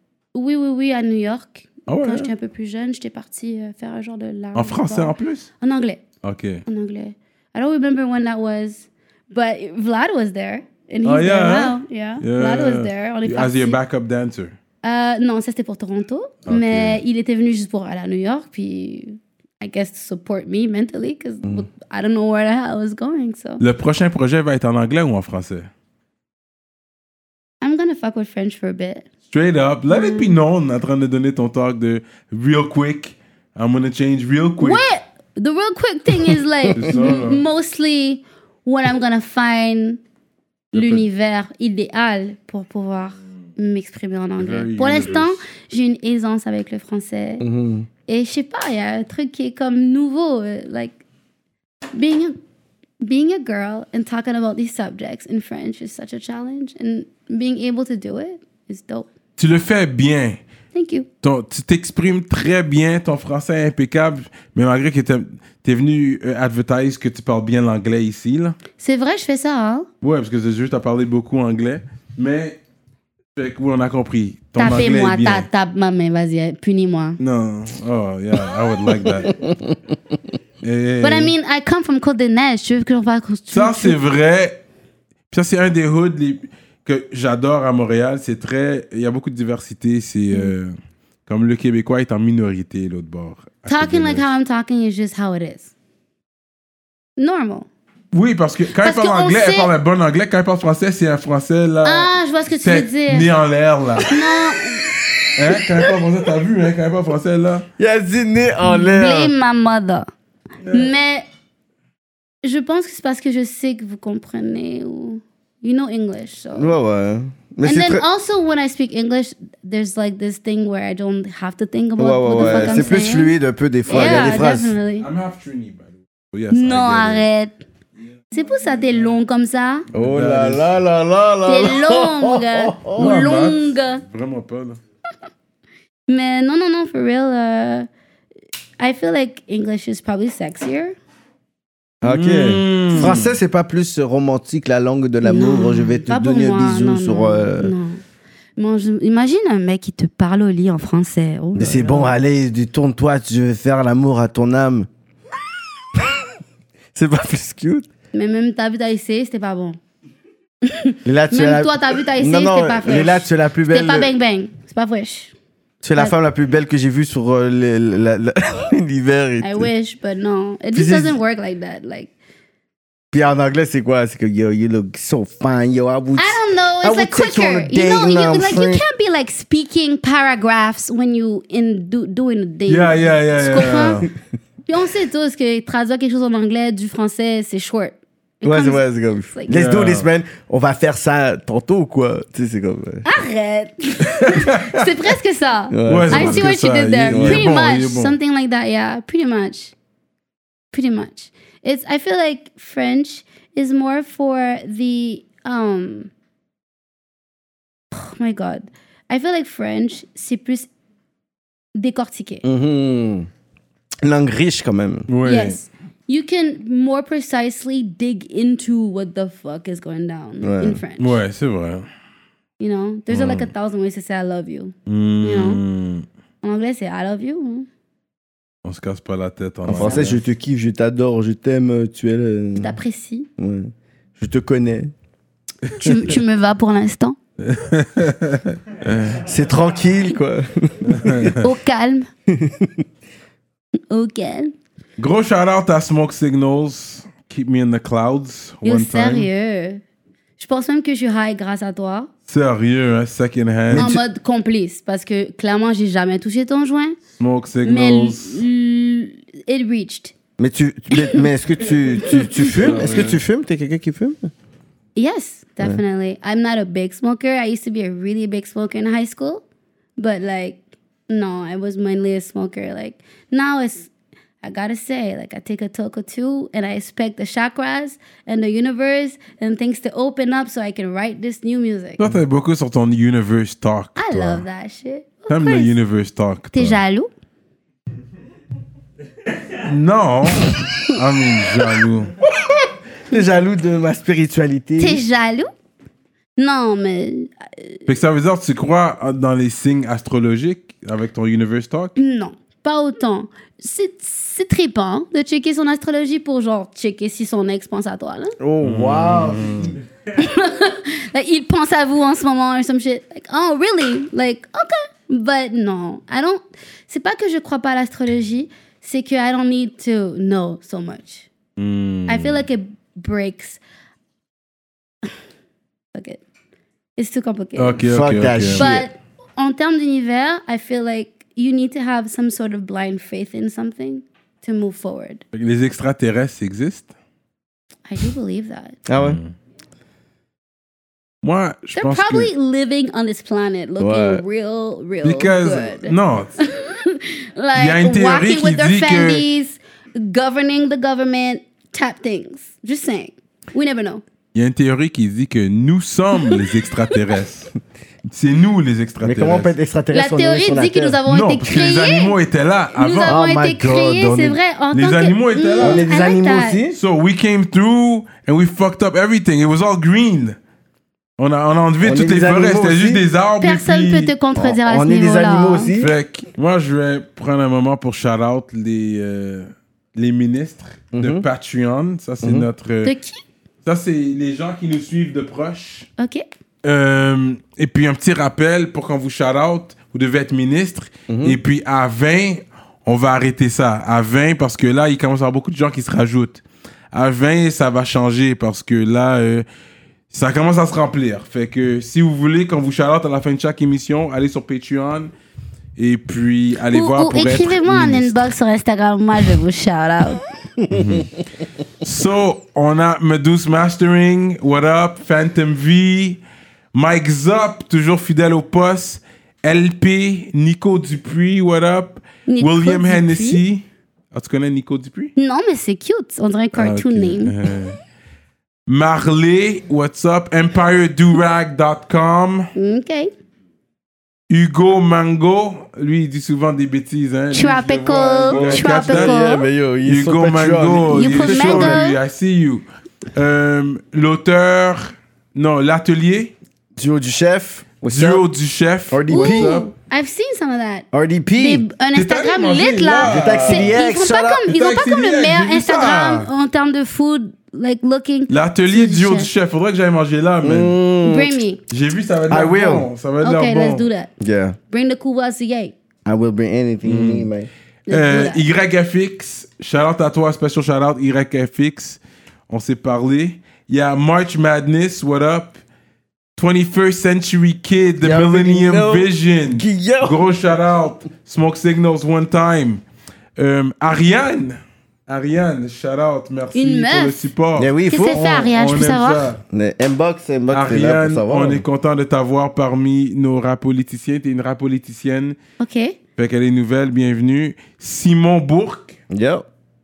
oui, oui, oui, à New York. Ah ouais. Quand j'étais un peu plus jeune, j'étais partie euh, faire un genre de larme. En hein. français en plus? En anglais. Ok. En anglais. I don't remember when that was, but Vlad was there. And he's Oh, yeah, there hein? now. Yeah. Yeah. Vlad was there. On est As parti. your backup dancer. Euh, non, ça c'était pour Toronto, Ok. mais il était venu juste pour aller à New York, puis I guess to support me mentally, because I don't know where the hell I was going. So Le prochain projet va être en anglais ou en français? I'm gonna fuck with French for a bit. Straight up. Let it be known. En train de donner ton talk de real quick. I'm gonna change real quick. What? The real quick thing is like C'est ça, là. mostly what I'm gonna find l'univers idéal pour pouvoir m'exprimer en anglais. Very Pour l'instant, universe. Mm-hmm. j'ai une aisance avec le français. Et je sais pas, il y a un truc qui est comme nouveau. euh, Like, being a, being a girl and talking about these subjects in French is such a challenge. And being able to do it is dope. Tu le fais bien. Thank you. Ton- tu t'exprimes très bien, ton français est impeccable, mais malgré que t'es t'es venu euh, advertise que tu parles bien l'anglais ici, là. C'est vrai, je fais ça, hein? Ouais, parce que c'est juste à parler beaucoup anglais, mais fait que oui, on a compris. Ton anglais est Tapez-moi, bien. ta- tape ma main, vas-y, euh, punis-moi. Non, oh yeah, I would like that. Eh, But I mean, I come from Côte des Neiges. Tu veux que l'on va ça c'est vrai. Puis ça c'est un des hoods les- que j'adore à Montréal. C'est très, il y a beaucoup de diversité. C'est Mm. euh, comme le Québécois est en minorité l'autre bord. à Côte Talking des like Neiges. how I'm talking is just how it is. Normal. Oui, parce que quand Parce elle parle qu'on anglais, sait- elle parle un bon anglais. Quand elle parle français, c'est un français là. Ah, je vois ce que tu c'est veux dire. Né en l'air là. Hein? Quand elle parle français, t'as vu, hein? Quand elle parle français là. Il a dit né en l'air. Blame my mother. Mais je pense que c'est parce que je sais que vous comprenez ou. You know English, so. Ouais, ouais. Mais And c'est then très- also when I speak English, there's like this thing where I don't have to think about Ouais, ouais, what the ouais. fuck I'm C'est plus saying. fluide un peu des fois. Il y a Yeah, des phrases. definitely. I'm half Trini, by the way. So, Oh, yes, I get Non, it. arrête. C'est pour ça que t'es long comme ça. Oh là là là là là. T'es là. longue ou bah. Ouais, longue. Vraiment pas là. Mais non, non, non, for real. euh, I feel like English is probably sexier. Ok. Mm. Français, c'est pas plus romantique, la langue de l'amour. Non, Je vais te pas pour donner moi, un bisou non, sur. non, euh, non. Bon, je- imagine un mec qui te parle au lit en français. Oh là Mais c'est là. bon, allez, du- tourne-toi, je vais faire l'amour à ton âme. c'est pas plus cute. Mais même t'as vu, t'as essayé, c'était pas bon. Léla, tu Même es la... toi, t'as vu, t'as essayé, Non, non, c'était pas fresh. Léla, tu es la plus C'était belle. pas bang bang. C'est pas fresh. Tu es la Ouais. femme la plus belle que j'ai vue sur euh, le- la- la- l'univers. et I tout. wish, but no. It Puis just c'est- doesn't work like that. Like, Puis en anglais, c'est quoi C'est que yo, you look so fine, yo, I would. I don't know. I It's would like take you on a quicker. You, know, date, no, you, like you friend. can't be like speaking paragraphs when you in do, doing a date. Yeah, yeah, yeah, Tu yeah, comprends? yeah. Puis on sait tous que traduire quelque chose en anglais du français, c'est short. It Ouais, comes- c'est ouais, c'est comme. like- Let's do Yeah. this, man. On va faire ça tantôt ou quoi Tu sais, c'est comme. euh, Arrête! c'est presque ça. Ouais, c'est I parce see que what she ça, did il- there. il est Pretty bon, il much. est bon. Something like that, yeah. Pretty much. Pretty much. It's I feel like French is more for the um Oh my god. I feel like French, c'est plus décortiqué. mhm. Langue riche, quand même. Ouais. Yes. You can more precisely dig into what the fuck is going down Ouais. in French. Ouais, c'est vrai. You know, there's like a thousand ways to say I love you. Mm. En anglais, c'est I love you. hein. On se casse pas la tête en, En français, je te kiffe, je t'adore, je t'aime, tu es le. T'apprécies. Ouais. Je te connais. tu, tu me vas pour l'instant. C'est tranquille, quoi. Au calme. Au calme. Gros shout out à Smoke Signals. Keep me in the clouds. Yo, one time. sérieux. Je pense même que je suis high grâce à toi. Sérieux, hein? Second hand. en mode complice. Parce que clairement, j'ai jamais touché ton joint. Smoke Mais Signals. l- l- it reached. Mais, tu, mais, mais est-ce que tu, tu, tu fumes? Est-ce que tu fumes? T'es quelqu'un qui fume? Yes, definitely. I'm not a big smoker. I used to be a really big smoker in high school, but like, no, I was mainly a smoker. Like now, it's I gotta say, like I take a talk or two, and I expect the chakras and the universe and things to open up so I can write this new music. Toi, t'es beaucoup sur ton universe talk. I toi. love that shit. Of T'aimes le course. universe talk. T'es toi. jaloux? Non. Ah, I mean, jaloux. T'es jaloux de ma spiritualité. T'es jaloux? Non, mais Fait que ça veut dire que tu crois dans les signes astrologiques avec ton universe talk? Non, pas autant. C'est c'est trippant de checker son astrologie pour genre checker si son ex pense à toi. Là. Oh, wow! Like, il pense à vous en ce moment or some shit. Like, oh, really? Like, okay. But non, I don't... C'est pas que je crois pas à l'astrologie, c'est que I don't need to know so much. Hmm. I feel like it breaks... Fuck it. It's too complicated. Ok, ok, Fuck ok. that shit. But en termes d'univers, I feel like you need to have some sort of blind faith in something to move forward. Fait que Les extraterrestres existent? I do believe that. Ah ouais? Moi, je They're pense que... probably living on this planet looking Ouais. real, real Because, oh, good. non, like y a une théorie walking qui with their dit que- families, governing the government, type things. Just saying. We never know. il y a une théorie qui dit que nous sommes les extraterrestres. C'est nous les Mais extraterrestres. comment on peut être La extraterrestre? si on est théorie sur la dit que Terre? nous avons non, été parce que les créés. animaux étaient là Nous avant. avons Oh my été God, créés, on est- c'est vrai. En Les tant que- Mm, animaux étaient là. On est I des like animaux that. aussi? So we came through and we fucked up everything. It was all green. On a, on a enlevé On est toutes des les forêts. animaux C'était aussi. juste des arbres. Personne et peut puis... te contredire à ce Oh, On est des niveau-là. animaux hein. aussi. Fait que moi, je vais prendre un moment pour shout out les, euh, les ministres de Patreon. Ça, c'est notre. euh, De qui ça, c'est les gens qui nous suivent de proche. Ok. Euh, et puis un petit rappel pour qu'on vous shout out, vous devez être ministre. Et puis à 20, on va arrêter ça. À 20, parce que là, il commence à y avoir beaucoup de gens qui se rajoutent. À 20, ça va changer parce que là, euh, ça commence à se remplir. Fait que si vous voulez qu'on vous shout out à la fin de chaque émission, allez sur Patreon. Et puis allez Ou, voir ou pour être écrivez-moi en ministre. inbox sur Instagram, moi je vous shout out. So, on a Medus Mastering, what up, Phantom V, Mike Zop, toujours fidèle au poste, LP, Nico Dupuis, what up, Nico William Dupuis. Hennessy. Ah, tu connais Nico Dupuis? Non, mais c'est cute. On dirait un cartoon Ah, ok. name. Euh, Marley, what's up, EmpireDurag.com, OK. Hugo Mango, lui il dit souvent des bêtises. Hein. Lui, je le vois, Tropical, il est capable. tropical. Yeah, mais yo, Hugo Mango, You il put est chaud, mango. lui, I see you. Euh, L'auteur, non, l'atelier, Duo du chef. What's duo up? du chef. RDP. What's up? Ooh, I've seen some of that. Des- RDP. un T'es allé Instagram manger lit là. là. Des taxis C'est- ils liés, font shout pas out. comme, Des ils ont pas taxis comme liés, le j'ai meilleur vu ça. Instagram en termes de food, like looking. L'atelier Du duo chef. du chef. Faudrait que j'aille manger là, man. Bring me. J'ai vu, ça va être Mm. I l'air will. bon. Ça va être l'air Okay, bon. let's do that. Yeah. Bring the Kuwasiye. I will bring anything you need, man. Euh, Let's do YFX, shout-out à toi, special shout-out YFX. On s'est parlé. Il y a March Madness, what up? 21st Century Kid, The You already Millennium know. Vision. Guillaume. Gros shout-out. Smoke Signals One Time. Euh, Ariane. Ariane, shout-out. Merci Une pour le meuf. support. Yeah, oui, il Qu'est-ce faut. que c'est fait, Ariane? Je On peux aime savoir? ça. Mais Inbox, inbox, c'est là Ariane, pour savoir. on est content de t'avoir parmi nos rap politiciens. T'es une rap politicienne. that. OK. Fait qu'elle est nouvelle, bienvenue. Simon Bourque. Yo.